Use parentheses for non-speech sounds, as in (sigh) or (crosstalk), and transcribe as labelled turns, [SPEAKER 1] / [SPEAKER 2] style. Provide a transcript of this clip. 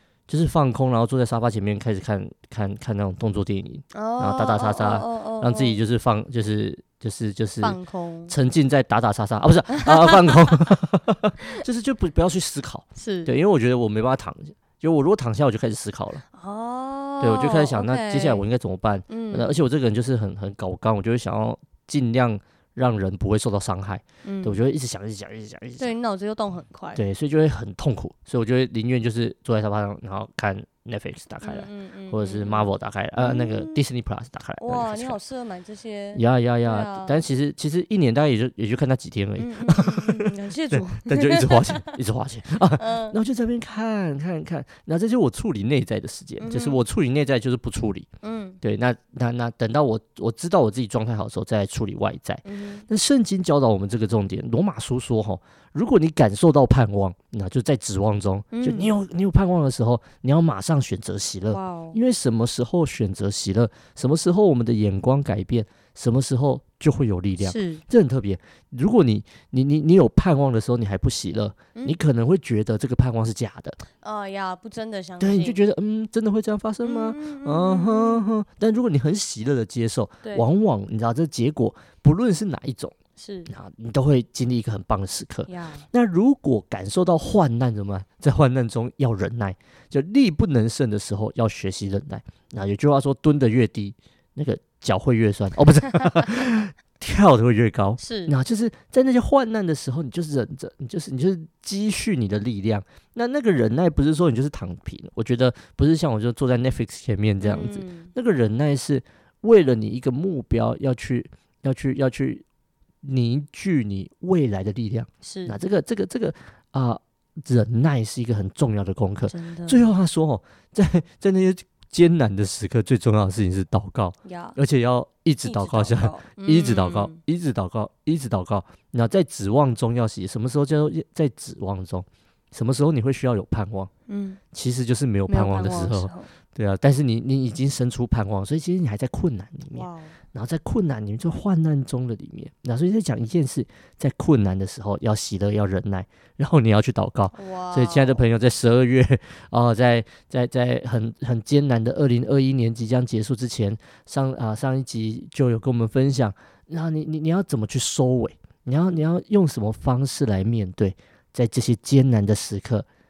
[SPEAKER 1] 就是放空，然后坐在沙发前面开始看看看那种动作电影，然后打打杀杀，让自己就是放，就是就是就是
[SPEAKER 2] 放空，
[SPEAKER 1] 沉浸在打打杀杀啊，不是啊，放空，(laughs) 就是就不不要去思考，
[SPEAKER 2] 是
[SPEAKER 1] 对，因为我觉得我没办法躺，就我如果躺下，我就开始思考了，
[SPEAKER 2] 哦，
[SPEAKER 1] 对，我就开始想，那接下来我应该怎么办？
[SPEAKER 2] 嗯，
[SPEAKER 1] 而且我这个人就是很很搞刚，我就会想要尽量。让人不会受到伤害，
[SPEAKER 2] 嗯，
[SPEAKER 1] 对，我就会一直想，一直想，一直想，一直想。
[SPEAKER 2] 对，你脑子又动很快，
[SPEAKER 1] 对，所以就会很痛苦，所以我就会宁愿就是坐在沙发上，然后看 Netflix 打开来，
[SPEAKER 2] 嗯嗯，
[SPEAKER 1] 或者是 Marvel 打开来，呃，那个 Disney Plus 打开来。
[SPEAKER 2] 哇，你好适合买这些。
[SPEAKER 1] 呀呀呀！但其实其实一年大概也就也就看那几天而已。
[SPEAKER 2] 感谢主。
[SPEAKER 1] 但就一直花钱，(laughs) 一直花钱啊！(laughs) 然后就在那边看看看，然后这就是我处理内在的时间，就是我处理内在就是不处理。嗯，对，那那那等到我我知道我自己状态好的时候，再来处理外在。那圣经教导我们这个重点，罗马书说哈，如果你感受到盼望，那就在指望中，就你有你有盼望的时候，你要马上选择喜乐，因为什么时候选择喜乐，什么时候我们的眼光改变，什么时候就会有力量。
[SPEAKER 2] 是，
[SPEAKER 1] 这很特别。如果你你你你有盼望的时候，你还不喜乐，你可能会觉得这个盼望是假的。
[SPEAKER 2] 哦呀，不真的相信。
[SPEAKER 1] 对，你就觉得嗯，真的会这样发生吗？嗯哼哼。但如果你很喜乐的接受，往往你知道这结果，不论是哪一种。
[SPEAKER 2] 是
[SPEAKER 1] 啊，你都会经历一个很棒的时刻。那如果感受到患难，怎么办？在患难中要忍耐，就力不能胜的时候要学习忍耐。那有句话说，蹲得越低，那个脚会越酸。哦，不是，(laughs) 跳的会越高。
[SPEAKER 2] 是，
[SPEAKER 1] 那就是在那些患难的时候，你就是忍着，你就是你就是积蓄你的力量。那那个忍耐不是说你就是躺平，我觉得不是像我就坐在 Netflix 前面这样子。
[SPEAKER 2] 嗯、
[SPEAKER 1] 那个忍耐是为了你一个目标要去，要去，要去。凝聚你未来的力量，
[SPEAKER 2] 是
[SPEAKER 1] 那这个这个这个啊、呃，忍耐是一个很重要的功
[SPEAKER 2] 课。
[SPEAKER 1] 最后他说哦，在在那些艰难的时刻，最重要的事情是祷告，
[SPEAKER 2] 要
[SPEAKER 1] 而且要一直祷告下，一直祷告，一直祷告，一直祷告。那在指望中要写，什么时候叫做在指望中？什么时候你会需要有盼望？
[SPEAKER 2] 嗯，
[SPEAKER 1] 其实就是没有盼望的时候。对啊，但是你你已经生出盼望，所以其实你还在困难里面，然后在困难里面就患难中的里面，那所以在讲一件事，在困难的时候要喜乐，要忍耐，然后你要去祷告。所以亲爱的朋友，在十二月 (laughs) 哦，在在在很很艰难的二零二一年即将结束之前，上啊上一集就有跟我们分享，然后你你你要怎么去收尾？你要你要用什么方式来面对在这些艰难的时刻？